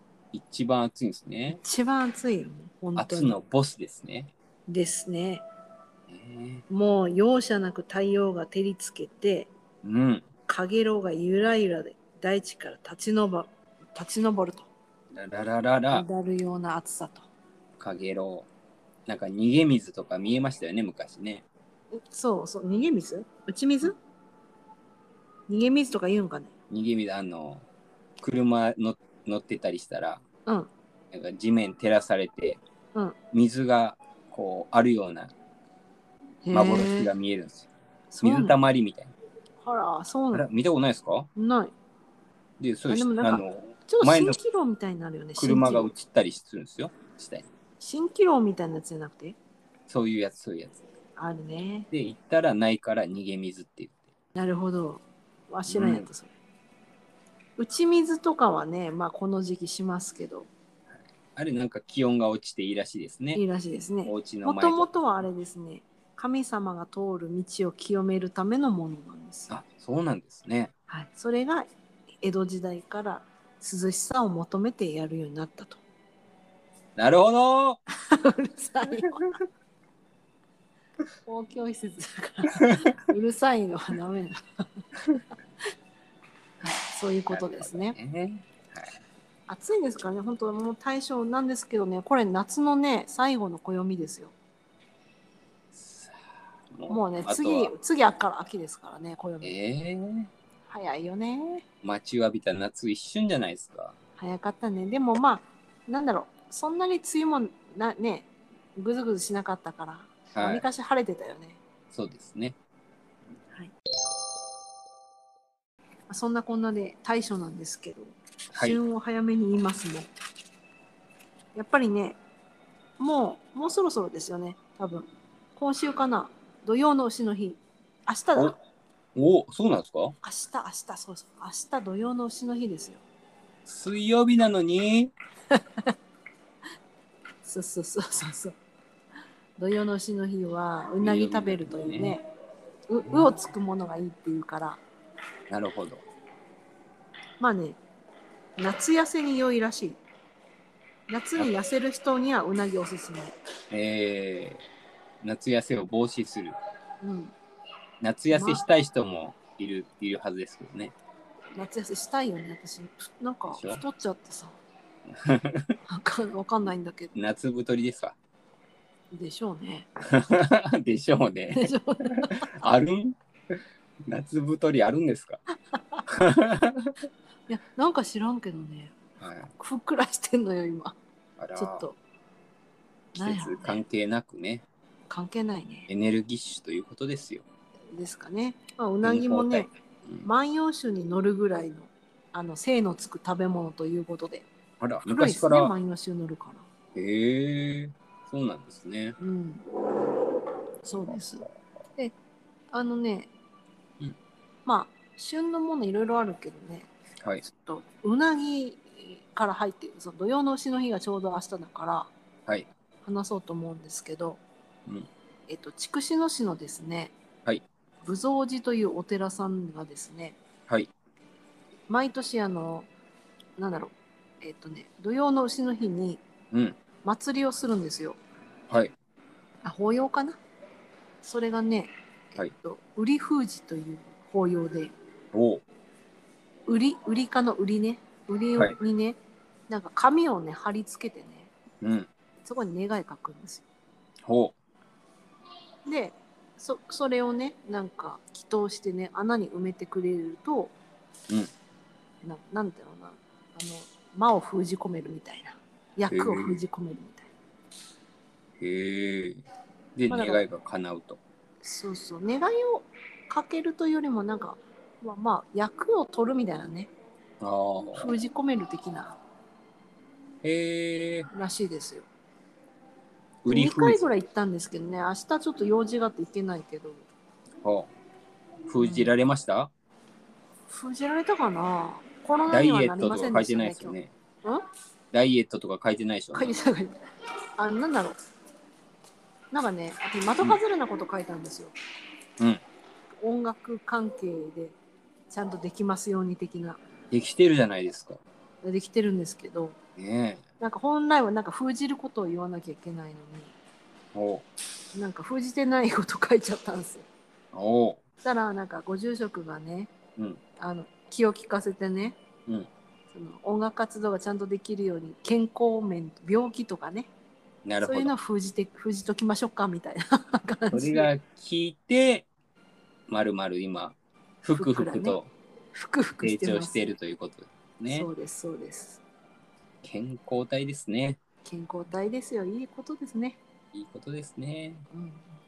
一番暑いんですね。一番暑いよ、本当暑に。のボスですね。ですね。ねもう容赦なく太陽が照りつけて、うん。かげろうがゆらゆらで大地から立ちのば立ち上ると。ラララララう。だるような暑さと。かげろう。なんか逃げ水とか見えましたよね、昔ね。そうそう、逃げ水打ち水逃げ水とか言うんかね。逃げ水、あの、車の乗ってたりしたら、うん。なんか地面照らされて、うん水がこうあるようなへー幻が見えるんですよ。そうな水のたまりみたいあら、そうな。あなら見たことないですかの。ない。で、そうです。あでもあなんかの、ちょっと前蜃の気楼みたいになるよね。車が映蜃ったりするんですよ。下に。気楼蜃気楼みたいなやつじゃなくてそういうやつ、そういうやつ。あるね。で、行ったらないから逃げ水って言って。なるほど。わしらんやった、それ。打ち水とかはね、まあこの時期しますけど、あれなんか気温が落ちていいらしいですいね。いらしいですねお。家のも前とともとはあれですね、神様が通る道を清めるためのものなんですよ。あ、そうなんですね。はい、それが江戸時代から涼しさを求めてやるようになったと。なるほどうるさいよ。公共施設だから。うるさいのはダメだ。はいそういうことですね。暑いですからね、本当もう対象なんですけどね、これ夏のね、最後の暦ですよ。さあもうね、あと次は、次あっから秋ですからね、暦。ええ早いよね。待ちわびた夏一瞬じゃないですか。早かったね。でもまあ、なんだろう、そんなに梅雨もなね、ぐずぐずしなかったから、わはりい。かし晴れてたよね。そうですね。そんなこんなで対処なんですけど、はい旬を早めに言いますね。やっぱりね、もう、もうそろそろですよね、多分。今週かな、土曜の牛の日。明日だ。明おお、そうなんですか日、明日、そうそう。明日土曜の牛の日ですよ。水曜日なのに、そうそうそうそうそう。土曜の牛の日は、うなぎ食べるというね、う、うをつくものがいいっていうから、なるほど。まあね、夏痩せに良いらしい。夏に痩せる人にはうなぎおすすめ。えー夏痩せを防止する。うん。夏痩せしたい人もいる、いるはずですけどね。夏痩せしたいよね、私。なんかでしょ太っちゃっ てさ。わかんわかんないんだけど。夏太りですか。 でしょうね。でしょうね。でしょうね。あるん夏太りあるんですか、いや、なんか知らんけどね。はい、ふっくらしてんのよ、今。あらちょっと。季なんやろ節関係なくね関係ないね。エネルギッシュということですよ。ですかね。まあ、うなぎもね、健康体、うん万葉集に載るぐらいの、あの、精のつく食べ物ということで。あら古いで昔すかね、ら、万葉集載るから。へえそうなんですね。うん。そうです。で、あのね、うんまあ、旬のものいろいろあるけどね、はいちょっとうなぎから入って、その土曜の丑の日がちょうど明日だからはい話そうと思うんですけど、うんえっと、筑紫野市のですね、はい武蔵寺というお寺さんがですね、はい毎年あの、なんだろう、えっとね、土曜の丑の日にうん祭りをするんですよ。はいあ法要かなそれがね、はいえっと、売り封じという法要でおう売り売りかの売りね売りはいにね、なんか紙をね貼り付けてねうんそこに願い書くんですほよでそそれをねなんか祈祷してね穴に埋めてくれると、うんななんだろうなあの魔を封じ込めるみたいな役を封じ込めるみたいな、うへえでまだ願いが叶うと。そうそう願いをかけるというよりもなんかまあまあ役を取るみたいなねあ封あじ込める的なへえらしいですよ。売り2封回じぐらい行ったんですけどね、明日ちょっと用事があって行けないけど、ほう封じられました、封じられたかなコロナダイにエッはなりトとませんか書でいしてたないでね、すよ今日。ね。ダイエットとか書いてないでしょ、書いてた書いてたあ、なんだろう。なんかね、あと的外れなこと書いたんですよ。うん音楽関係でちゃんとできますように的な。できてるじゃないですか。できてるんですけど、ねなんか本来はなんか封じることを言わなきゃいけないのえ。おうに、なんか封じてないこと書いちゃったんですよ。おうそしたらなんかご住職がね、うんあの気を利かせてね、うんその音楽活動がちゃんとできるように健康面病気とかねなるそほういうどの。を封じて封じときましょうかみたいな そ感れじが聞いて、まるまる今、ふくふくとふくふく成してま長すしているということですねそ。うですそうです健康体ですね。健康体ですよいいことですね、いいことですね。うん、